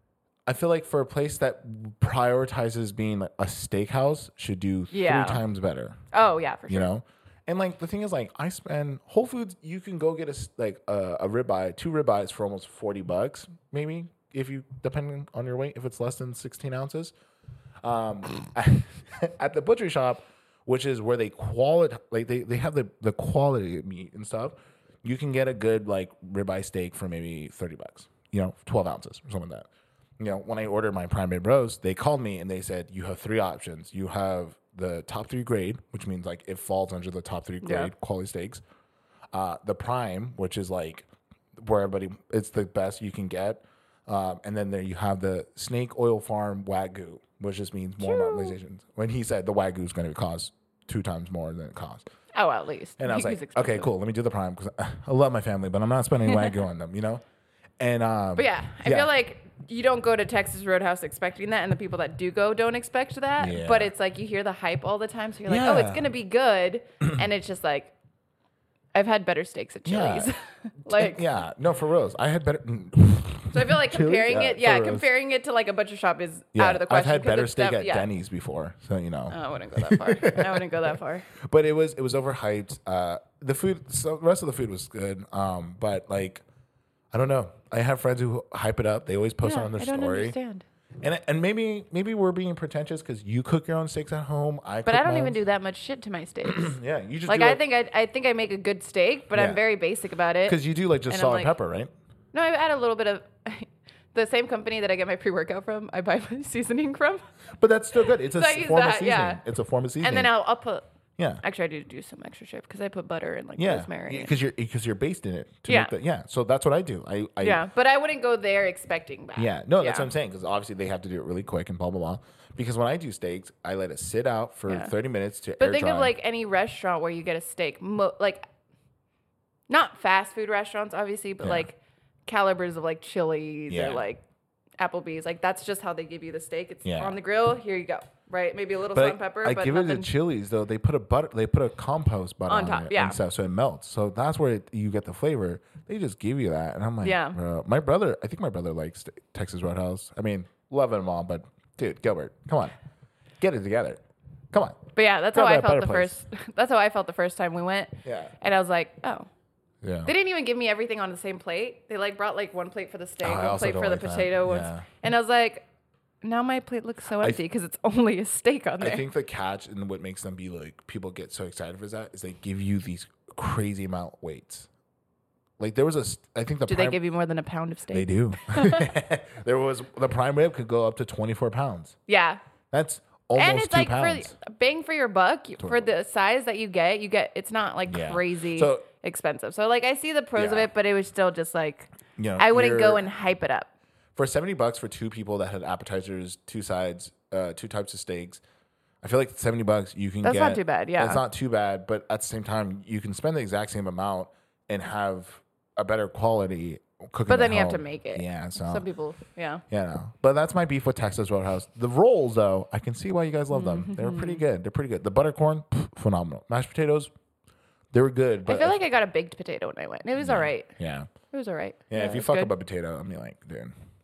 I feel like for a place that prioritizes being like a steakhouse, should do Yeah. three times better Oh yeah, for sure. you know and like the thing is like i spend whole foods you can go get a s- like a, a ribeye two ribeyes for almost 40 bucks maybe if you depending on your weight if it's less than 16 ounces um at the butchery shop which is where they quality like they, they have the, the quality of meat and stuff you can get a good like ribeye steak for maybe 30 bucks you know 12 ounces or something like that you know when i ordered my prime rib roast they called me and they said you have three options you have the top three grade which means like it falls under the top three grade Yeah. quality steaks uh, the prime, which is like where everybody it's the best you can get. Um, and then there you have the snake oil farm wagyu, which just means more modernizations. When he said the wagyu is going to cost two times more than it costs, Oh, at least. and I was He's like, okay, expensive. cool, let me do the prime because I love my family, but I'm not spending wagyu on them, you know. And um, But yeah, I feel like you don't go to Texas Roadhouse expecting that, and the people that do go don't expect that. Yeah. But it's like you hear the hype all the time, so you're like, oh, it's Yeah. gonna be good, and it's just like, I've had better steaks at Yeah. Chili's. like, yeah, no, for reals, I had better. So I feel like Chili? comparing Yeah, it, yeah, for roast. comparing it to like a butcher shop is Yeah, out of the question. I've had 'cause better it's steak def- at yeah. Denny's before, so you know. Oh, I wouldn't go that far. I wouldn't go that far. But it was it was overhyped. Uh, the food, so the rest of the food was good. Um, but like, I don't know. I have friends who hype it up. They always post it on their I don't story. understand. And and maybe maybe we're being pretentious because you cook your own steaks at home. I But I don't even do that much shit to my steaks. Yeah, you just like do I it- think I, I think I make a good steak, but Yeah. I'm very basic about it. because you do like just and I'm salt and like- pepper, right? No, I add a little bit of the same company that I get my pre workout from. I buy my seasoning from, But that's still good. It's a So I s- use form of that, seasoning. yeah. It's a form of seasoning. and then I'll, I'll put. yeah, Actually, I do do some extra shit because I put butter and like yeah, rosemary. and- because you're because you're based in it. To Yeah. make that, yeah. So that's what I do. I, I yeah, but I wouldn't go there expecting that. Yeah, no, that's what I'm saying because obviously they have to do it really quick and blah blah blah. Because when I do steaks, I let it sit out for Yeah. 30 minutes to But air think dry. of like any restaurant where you get a steak, mo- like not fast food restaurants, obviously, but Yeah. like calibers of like Chili's Yeah. or like Applebee's. Like that's just how they give you the steak. It's Yeah. on the grill. Here you go. Right? Maybe a little salt but and pepper, I, I but give it to nothing. chilies though. They put a butter, they put a compost butter On on, top, it yeah. and stuff, so it melts. So that's where it, you get the flavor. They just give you that, and I'm like, Yeah. bro. My brother, I think my brother likes t- Texas Roadhouse. I mean, love them all, but dude, Gilbert, come on, get it together. Come on, but yeah, that's how Grab I that butter felt the place. first. That's how I felt the first time we went. Yeah. And I was like, oh. yeah. They didn't even give me everything on the same plate. They like brought like one plate for the steak, Oh, I one also plate don't for like the that. potato, one- Yeah. and I was like, now my plate looks so empty because it's only a steak on there. I think the catch and what makes them be like people get so excited for that is they give you these crazy amount weights. Like there was a, s- I think the Do prime, they give you more than a pound of steak? they do. there was the prime rib could go up to twenty four pounds. Yeah. That's almost and it's two like pounds. for bang for your buck you- for the size that you get, you get it's not like Yeah. crazy So- expensive. So like I see the pros of Yeah. it, but it was still just like You know, I wouldn't go you're- and hype it up. for seventy bucks for two people that had appetizers, two sides, uh, two types of steaks. I feel like seventy bucks you can. That's get, not too bad, yeah. that's not too bad. But at the same time, you can spend the exact same amount and have a better quality cooking. But at then you have to home. make it. Yeah. So Some people, yeah. Yeah, no. but that's my beef with Texas Roadhouse. The rolls, though, I can see why you guys love Mm-hmm. them. They were pretty good. They're pretty good. The buttercorn, pff, phenomenal. Mashed potatoes, they were good. But I feel like I got a baked potato when I went. It was all right. yeah, It was all right. yeah. if it you was fuck good. up a potato, I'm like, dude.